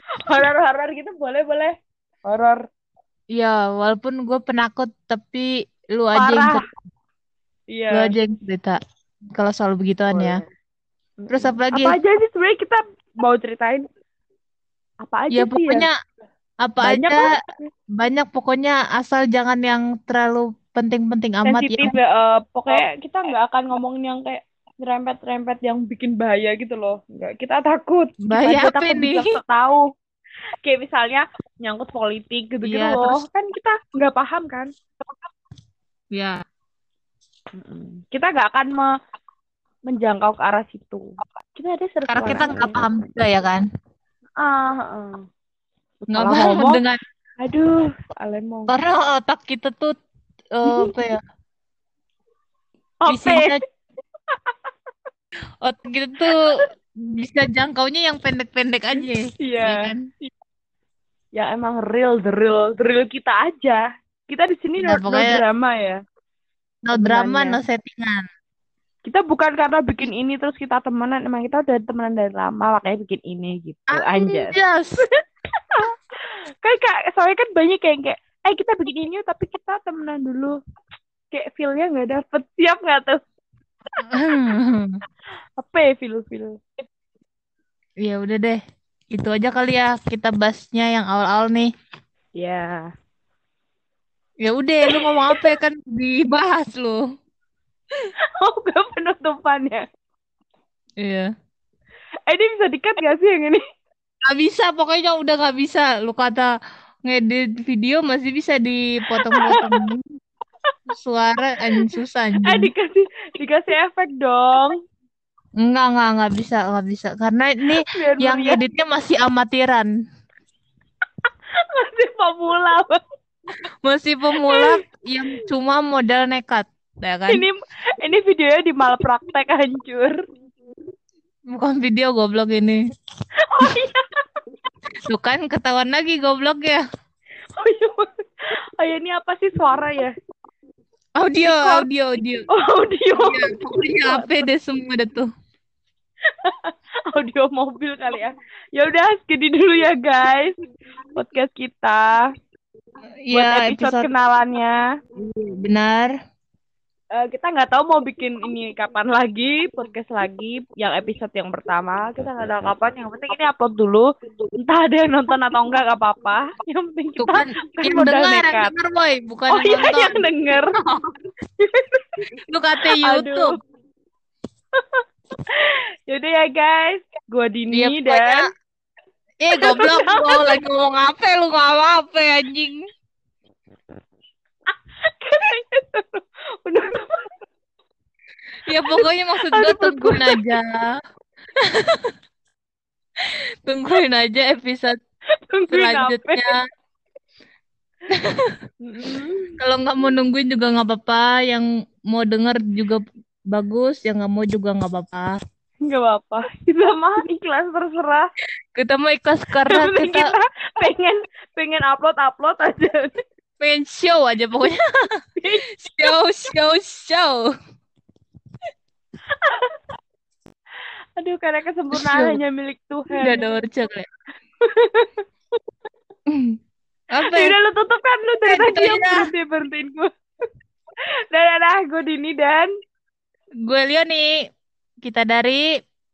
horor horor gitu boleh boleh horor Ya, walaupun gue penakut, tapi lu aja yang parah cer- lu iya aja yang cerita. Kalau soal begituan ya. Boleh. Terus apa lagi? Apa aja sih sebenarnya kita mau ceritain? Apa aja Ya sih pokoknya apa Banyak aja lah. banyak pokoknya asal jangan yang terlalu penting-penting amat ya. Oh. sensitif ya. eh, pokoknya kita nggak akan ngomongin yang kayak rempet-rempet yang bikin bahaya gitu loh. Nggak, kita takut. Bahaya Kita apa takut nih? bisa tahu. Kayak misalnya nyangkut politik gitu-gitu Iya, loh. terus- Kan kita nggak paham kan. Ya, Kita nggak akan me- menjangkau ke arah situ. Kita ada karena seru-seruan kita nggak aja. paham juga ya kan. Ah, ah. Nggak Kalau paham ngomong, dengan aduh, kalian mau karena otak kita tuh eh, apa ya? Oke. Isinya otak kita tuh bisa jangkaunya yang pendek-pendek aja. ya Iya. kan? ya emang real the real the real kita aja kita di sini Nah, no, no pokoknya- drama ya No drama, Sebenarnya. no settingan. kita bukan karena bikin ini terus kita temenan emang kita udah temenan dari lama makanya bikin ini gitu Ah, anjir Anjas. kan kak soalnya kan banyak yang kayak eh kita bikin ini yuk, tapi kita temenan dulu kayak feelnya nggak dapet siap nggak tuh apa ya feel feel Ya udah deh. Itu aja kali ya kita bahasnya yang awal-awal nih. ya Ya udah, lu ngomong apa ya kan dibahas lu. Oh, gak penutupannya. Iya. Eh, ini bisa dikat gak sih yang ini? Gak bisa, pokoknya udah gak bisa. Lu kata ngedit video masih bisa dipotong-potong. Suara anjing susah Eh, anjing. dikasih dikasih efek dong. Enggak, enggak, enggak bisa, enggak bisa. Karena ini Biar yang melihat editnya masih amatiran. masih pemula. Masih pemula yang cuma modal nekat, ya kan? Ini ini videonya di malpraktek hancur. Bukan video goblok ini. Oh iya, Lu kan ketahuan lagi goblok ya. oh iya. Oh iya, ini apa sih suara ya? Audio, audio, audio. Oh, audio. Ya, pokoknya HP deh semua deh tuh. Audio mobil kali ya. Ya udah, segini dulu ya guys. Podcast kita Ya, buat episode, episode kenalannya. benar. Eh, kita nggak tahu mau bikin ini kapan lagi podcast lagi yang episode yang pertama kita nggak tahu kapan yang penting ini upload dulu entah ada yang nonton atau enggak nggak apa-apa yang penting Tuh kita kan, kan yang modal dengar, yang nekat dengar boy, bukan oh iya yang nonton. yang denger Lu kata aduh YouTube. yaudah ya guys gua Dini Iya, pokoknya. dan Eh, goblok, gua lagi ngomong apa? ya? Lu ngomong apa anjing? udah Ya pokoknya maksud gue Aduh, perut tungguin aja. Tungguin aja episode tungguin apa selanjutnya. Mm-mm. Kalau nggak mau nungguin juga nggak apa-apa. Yang mau denger juga bagus, yang nggak mau juga nggak apa-apa. nggak apa-apa kita mah ikhlas terserah Kita mau ikhlas karena yang penting kita kita pengen pengen upload upload aja pengen show aja pokoknya. Show, show, show. aduh karena kesempurnaan Show. hanya milik Tuhan Udah ada orcel ya. Apa Ya ya? udah lu tutup kan lu Eh, dari tadi gitu yang ya. berhenti berhentiin gue. Dadah dadah gue Dini dan Gue Leoni. Kita dari